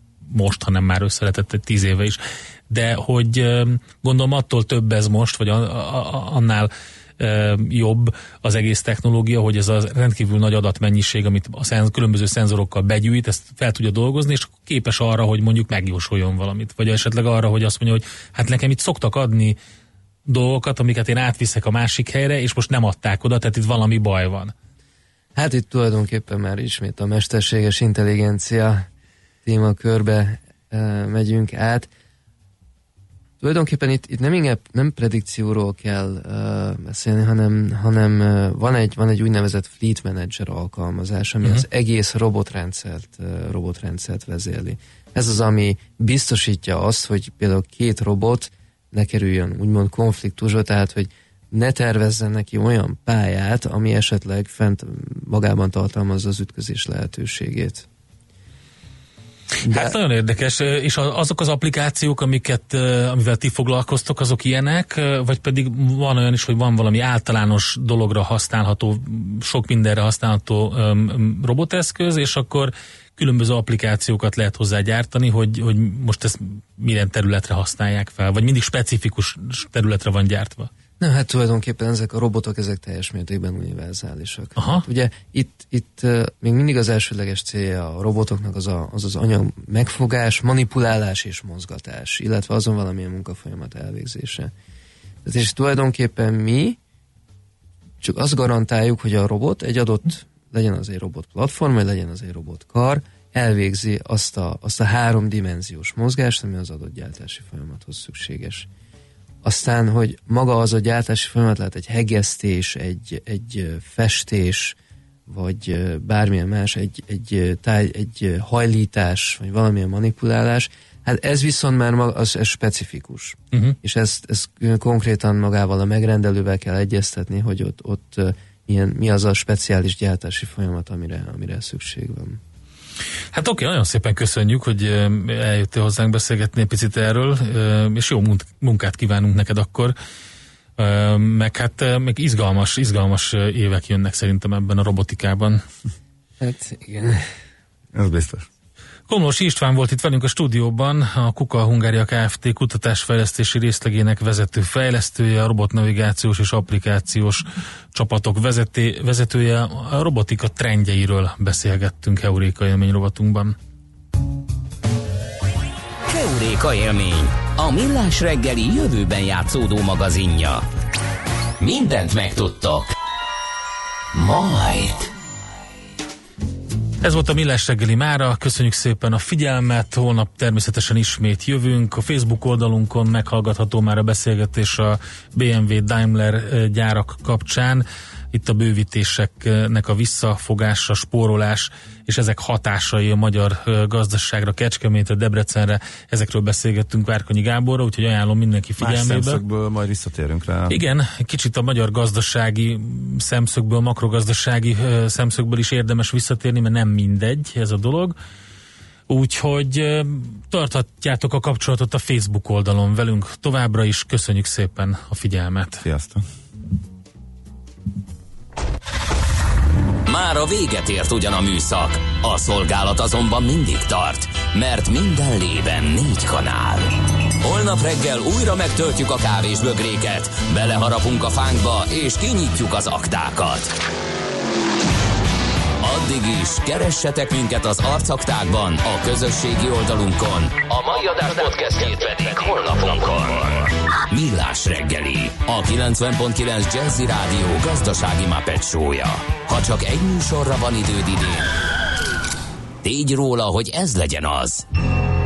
most, hanem már össze lehetett egy tíz éve is. De hogy gondolom attól több ez most, vagy annál jobb az egész technológia, hogy ez a rendkívül nagy adatmennyiség, amit a szenz, különböző szenzorokkal begyűjt, ezt fel tudja dolgozni, és képes arra, hogy mondjuk megjósoljon valamit. Vagy esetleg arra, hogy azt mondja, hogy hát nekem itt szoktak adni dolgokat, amiket én átviszek a másik helyre, és most nem adták oda, tehát itt valami baj van. Hát itt tulajdonképpen már ismét a mesterséges intelligencia témakörbe megyünk át. Tulajdonképpen itt, itt nem inkább nem predikcióról kell e, beszélni, hanem, hanem e, van, egy, van egy úgynevezett fleet manager alkalmazás, ami uh-huh. az egész robotrendszert, e, robotrendszert vezérli. Ez az, ami biztosítja azt, hogy például két robot ne kerüljön úgymond konfliktusba, tehát hogy ne tervezzen neki olyan pályát, ami esetleg fent magában tartalmazza az ütközés lehetőségét. De... Hát nagyon érdekes, és azok az applikációk, amiket, amivel ti foglalkoztok, azok ilyenek, vagy pedig van olyan is, hogy van valami általános dologra használható, sok mindenre használható roboteszköz, és akkor különböző applikációkat lehet hozzá gyártani, hogy, hogy most ezt milyen területre használják fel, vagy mindig specifikus területre van gyártva. Nem, hát tulajdonképpen ezek a robotok, ezek teljes mértékben univerzálisak. Aha. Hát ugye itt, itt uh, még mindig az elsődleges célja a robotoknak az a, az, az anyag megfogás, manipulálás és mozgatás, illetve azon valamilyen munkafolyamat elvégzése. Tehát és tulajdonképpen mi csak azt garantáljuk, hogy a robot egy adott, legyen az egy robot platform, vagy legyen az egy robot kar, elvégzi azt a, azt a háromdimenziós mozgást, ami az adott gyártási folyamathoz szükséges. Aztán, hogy maga az a gyártási folyamat lehet egy hegesztés, egy, egy festés, vagy bármilyen más, egy, egy, táj, egy hajlítás, vagy valamilyen manipulálás, hát ez viszont már maga, az, ez specifikus. Uh-huh. És ezt, ezt konkrétan magával a megrendelővel kell egyeztetni, hogy ott, ott ö, milyen, mi az a speciális gyártási folyamat, amire, amire szükség van. Hát oké, nagyon szépen köszönjük, hogy eljöttél hozzánk beszélgetni egy picit erről, és jó munkát kívánunk neked akkor. Meg hát meg izgalmas, izgalmas évek jönnek szerintem ebben a robotikában. Hát igen. Ez biztos. Komlós István volt itt velünk a stúdióban, a Kuka Hungária Kft. kutatásfejlesztési részlegének vezető fejlesztője, a robotnavigációs és applikációs csapatok vezeté, vezetője. A robotika trendjeiről beszélgettünk Euréka élmény rovatunkban. Heuréka élmény, a millás reggeli jövőben játszódó magazinja. Mindent megtudtok. Majd. Ez volt a Millás reggeli mára, köszönjük szépen a figyelmet, holnap természetesen ismét jövünk. A Facebook oldalunkon meghallgatható már a beszélgetés a BMW Daimler eh, gyárak kapcsán. Itt a bővítéseknek a visszafogása, spórolás, és ezek hatásai a magyar gazdaságra, Kecskemétre, Debrecenre, ezekről beszélgettünk Várkonyi Gáborra, úgyhogy ajánlom mindenki Más figyelmébe. szemszögből majd visszatérünk rá. Igen, kicsit a magyar gazdasági szemszögből, makrogazdasági szemszögből is érdemes visszatérni, mert nem mindegy ez a dolog. Úgyhogy ö, tarthatjátok a kapcsolatot a Facebook oldalon velünk továbbra is. Köszönjük szépen a figyelmet. Sziasztok! Már a véget ért ugyan a műszak, a szolgálat azonban mindig tart, mert minden lében négy kanál. Holnap reggel újra megtöltjük a kávés bögréket, beleharapunk a fánkba és kinyitjuk az aktákat. Addig is, keressetek minket az arcaktákban, a közösségi oldalunkon. A mai adás podcastjét pedig holnapunkon. Millás reggeli, a 90.9 Jazzy Rádió gazdasági Muppet show-ja. Ha csak egy műsorra van időd idén, tégy róla, hogy ez legyen az.